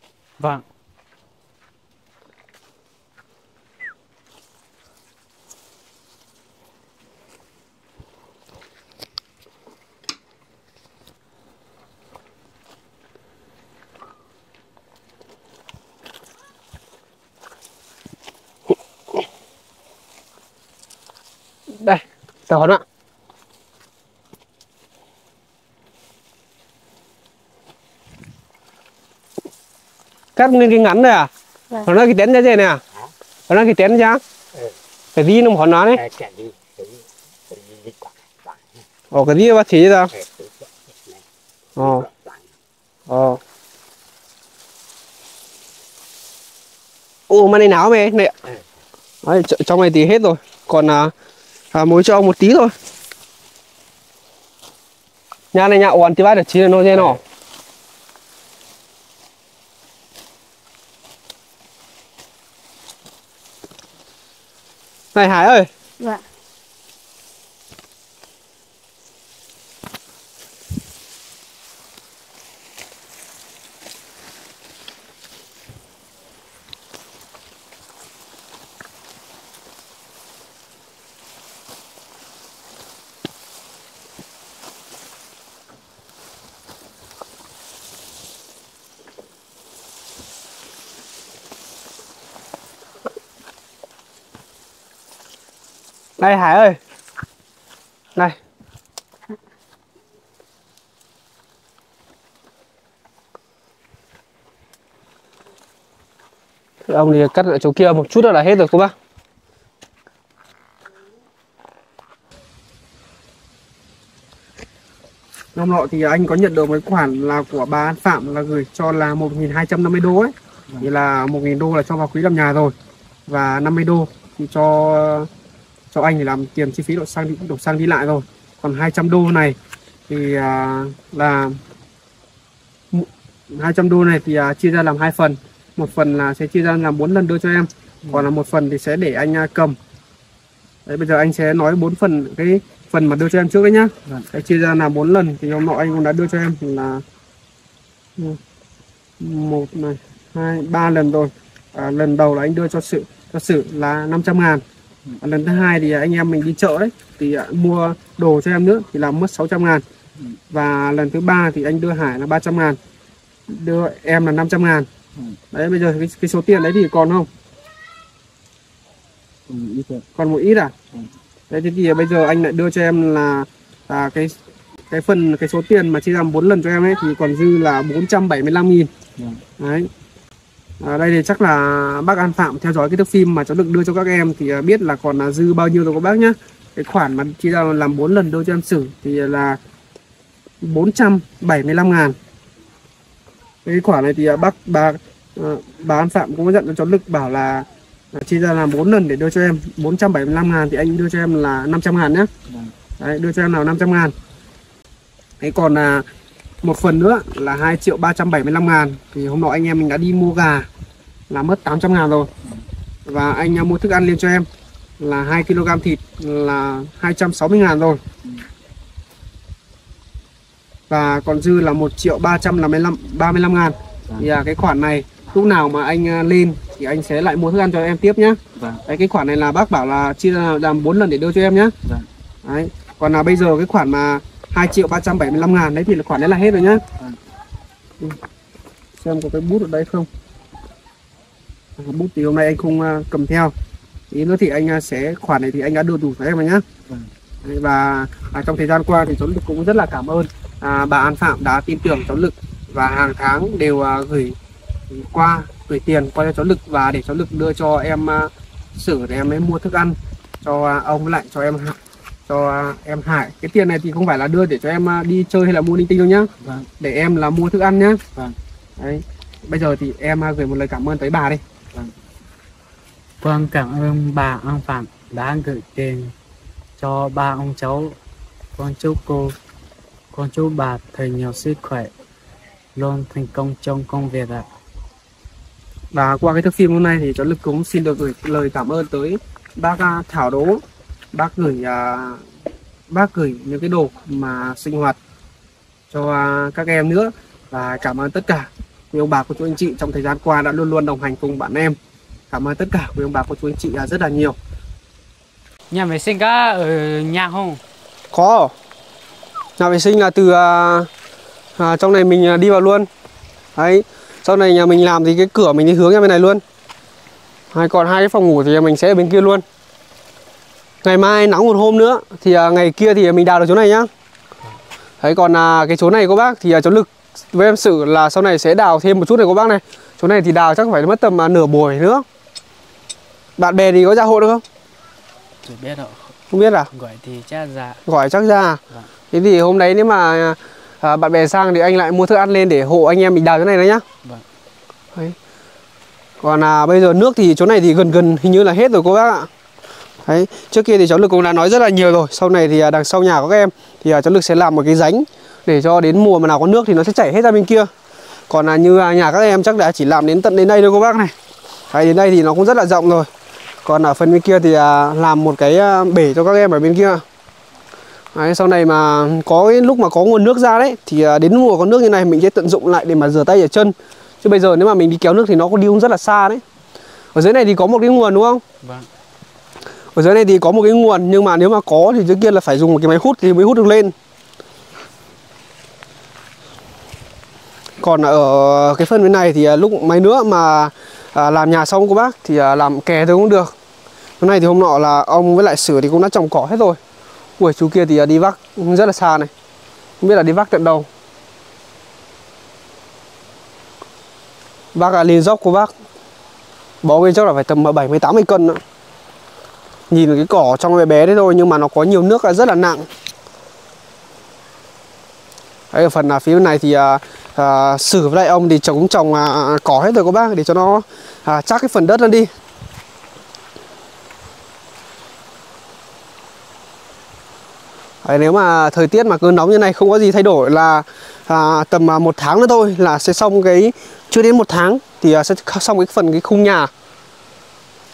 Vâng. Đây tờ hấn ạ cắt lên cái ngắn này à? Vâng. nó nói cái tén ra đây nè à? Nó nói cái tén ra. Ừ. cái gì nó hòn nó đấy? Ờ, ồ cái gì bác chỉ ra Ờ, này. Ồ. Ồ. Ồ mà này náo mày? Này. Ừ. Đấy, tr- trong này thì hết rồi. Còn à, à muối cho ông một tí thôi. Nhà này nhà ổn thì bắt được chín là nó thế nào này Hải ơi. Dạ. Này Hải ơi. Này. Ông thì cắt ở chỗ kia một chút nữa là hết rồi cô bác. Năm nọ thì anh có nhận được mấy khoản là của bà An Phạm là gửi cho là 1.250 đô ấy. Thì là 1.000 đô là cho vào quỹ làm nhà rồi. Và 50 đô thì cho cho anh thì làm tiền chi phí đổ xăng đi đổ xăng đi lại rồi. Còn 200 đô này thì à, là 200 đô này thì à, chia ra làm hai phần. Một phần là sẽ chia ra làm bốn lần đưa cho em còn là một phần thì sẽ để anh à, cầm. Đấy bây giờ anh sẽ nói bốn phần cái phần mà đưa cho em trước đấy nhá. Đấy, chia ra làm bốn lần thì hôm nọ anh cũng đã đưa cho em là một này hai ba lần rồi. À, lần đầu là anh đưa cho sự cho sự là 500 ngàn lần thứ hai thì anh em mình đi chợ đấy thì à, mua đồ cho em nữa thì là mất 600 ngàn. Và lần thứ ba thì anh đưa Hải là 300 ngàn đưa em là 500 ngàn. Đấy bây giờ cái, cái số tiền đấy thì còn không? Còn một ít à? Đấy thế thì bây giờ anh lại đưa cho em là à, cái cái phần cái số tiền mà chia ra bốn lần cho em ấy thì còn dư là 475 nghìn. Đấy À, đây thì chắc là bác An Phạm theo dõi cái thước phim mà cháu được đưa cho các em thì à, biết là còn là dư bao nhiêu rồi các bác nhá. Cái khoản mà chia ra làm 4 lần đưa cho em xử thì là 475 ngàn. Cái khoản này thì à, bác bà à, bà An Phạm cũng có dặn cho cháu Lực bảo là, chia ra làm 4 lần để đưa cho em 475 ngàn thì anh đưa cho em là 500 ngàn nhá. Đấy, đưa cho em nào 500 ngàn. Đấy còn là một phần nữa là 2 triệu 375 ngàn. Thì hôm nọ anh em mình đã đi mua gà là mất 800 ngàn rồi. Và anh à, mua thức ăn lên cho em là 2 kg thịt là 260 ngàn rồi. Và còn dư là 1 triệu 335 35 ngàn. Thì à, cái khoản này lúc nào mà anh à, lên thì anh sẽ lại mua thức ăn cho em tiếp nhé Vâng. đấy cái khoản này là bác bảo là chia làm 4 lần để đưa cho em nhé Vâng. đấy. Còn là bây giờ cái khoản mà 2 triệu 375 ngàn. Đấy thì là khoản đấy là hết rồi nhá. Ừ. xem có cái bút ở đây không. À, bút thì hôm nay anh không uh, cầm theo. Ý nữa thì anh uh, sẽ khoản này thì anh đã đưa đủ cho em rồi nhá. Và à, trong thời gian qua thì cháu lực cũng rất là cảm ơn à, bà An Phạm đã tin tưởng cháu lực và hàng tháng đều à, gửi qua gửi tiền qua cho cháu lực và để cháu lực đưa cho em à, sử để em ấy mua thức ăn cho à, ông với lại cho em cho em Hải cái tiền này thì không phải là đưa để cho em à, đi chơi hay là mua linh tinh đâu nhá Vâng. để em là mua thức ăn nhá Vâng. đấy bây giờ thì em à, gửi một lời cảm ơn tới bà đi Vâng, cảm ơn bà An Phạm đã gửi tiền cho ba ông cháu. Con chúc cô, con chúc bà thật nhiều sức khỏe, luôn thành công trong công việc ạ. Và qua cái thước phim hôm nay thì cháu Lực cũng xin được gửi lời cảm ơn tới bác à, Thảo Đỗ Bác gửi à, bác gửi những cái đồ mà sinh hoạt cho à, các em nữa. Và cảm ơn tất cả. Quý ông bà cô chú anh chị trong thời gian qua đã luôn luôn đồng hành cùng bạn em. Cảm ơn tất cả quý ông bà cô chú anh chị à, rất là nhiều. Nhà vệ sinh có ở nhà không? Có. Nhà vệ sinh là từ à, à, trong này mình à, đi vào luôn. Đấy. Sau này nhà mình làm thì cái cửa mình đi hướng ra bên này luôn. Hay còn hai cái phòng ngủ thì mình sẽ ở bên kia luôn Ngày mai nắng một hôm nữa Thì à, ngày kia thì mình đào được chỗ này nhá Đấy còn à, cái chỗ này cô bác Thì à, cháu Lực với em Sử là sau này sẽ đào thêm một chút này cô bác này Chỗ này thì đào chắc phải mất tầm à, nửa buổi nữa Bạn bè thì có ra hộ được không? Tôi biết rồi, Không biết à? gọi thì chắc ra. gọi chắc ra Vâng. thế thì hôm đấy nếu mà à, bạn bè sang thì anh lại mua thức ăn lên để hộ anh em mình đào chỗ này nữa nhá Vâng. đấy. còn à, bây giờ nước thì chỗ này thì gần gần hình như là hết rồi cô bác ạ đấy trước kia thì cháu lực cũng đã nói rất là nhiều rồi. Sau này thì à, đằng sau nhà của các em thì à, cháu lực sẽ làm một cái rãnh để cho đến mùa mà nào có nước thì nó sẽ chảy hết ra bên kia. Còn là như à, nhà các em chắc đã chỉ làm đến tận đến đây thôi cô bác này. Đấy, đến đây thì nó cũng rất là rộng rồi. Còn ở phần bên kia thì làm một cái bể cho các em ở bên kia. Đấy, sau này mà có cái lúc mà có nguồn nước ra đấy thì đến mùa có nước như này mình sẽ tận dụng lại để mà rửa tay ở chân. Chứ bây giờ nếu mà mình đi kéo nước thì nó có đi cũng rất là xa đấy. Ở dưới này thì có một cái nguồn đúng không? Vâng ở dưới này thì có một cái nguồn nhưng mà nếu mà có thì dưới kia là phải dùng một cái máy hút thì mới hút được lên. Còn ở cái phần bên này thì à, lúc mấy nữa mà à, làm nhà xong cô bác thì à, làm kè thôi cũng được. Hôm nay thì hôm nọ là ông với lại sử thì cũng đã trồng cỏ hết rồi. Ui chú kia thì đi vác rất là xa này. Không biết là đi vác tận đâu. Vác à, lên dốc của bác. Bó bên chắc là phải tầm 70 80 cân nữa nhìn cái cỏ trong bé bé đấy thôi nhưng mà nó có nhiều nước là rất là nặng. Đấy, ở phần là phía bên này thì à, à, sử với lại ông thì trồng trồng à, à cỏ hết rồi các bác để cho nó à, chắc cái phần đất lên đi. Đấy, nếu mà thời tiết mà cứ nóng như này không có gì thay đổi là à, tầm à, một tháng nữa thôi là sẽ xong cái chưa đến một tháng thì à, sẽ xong cái phần cái khung nhà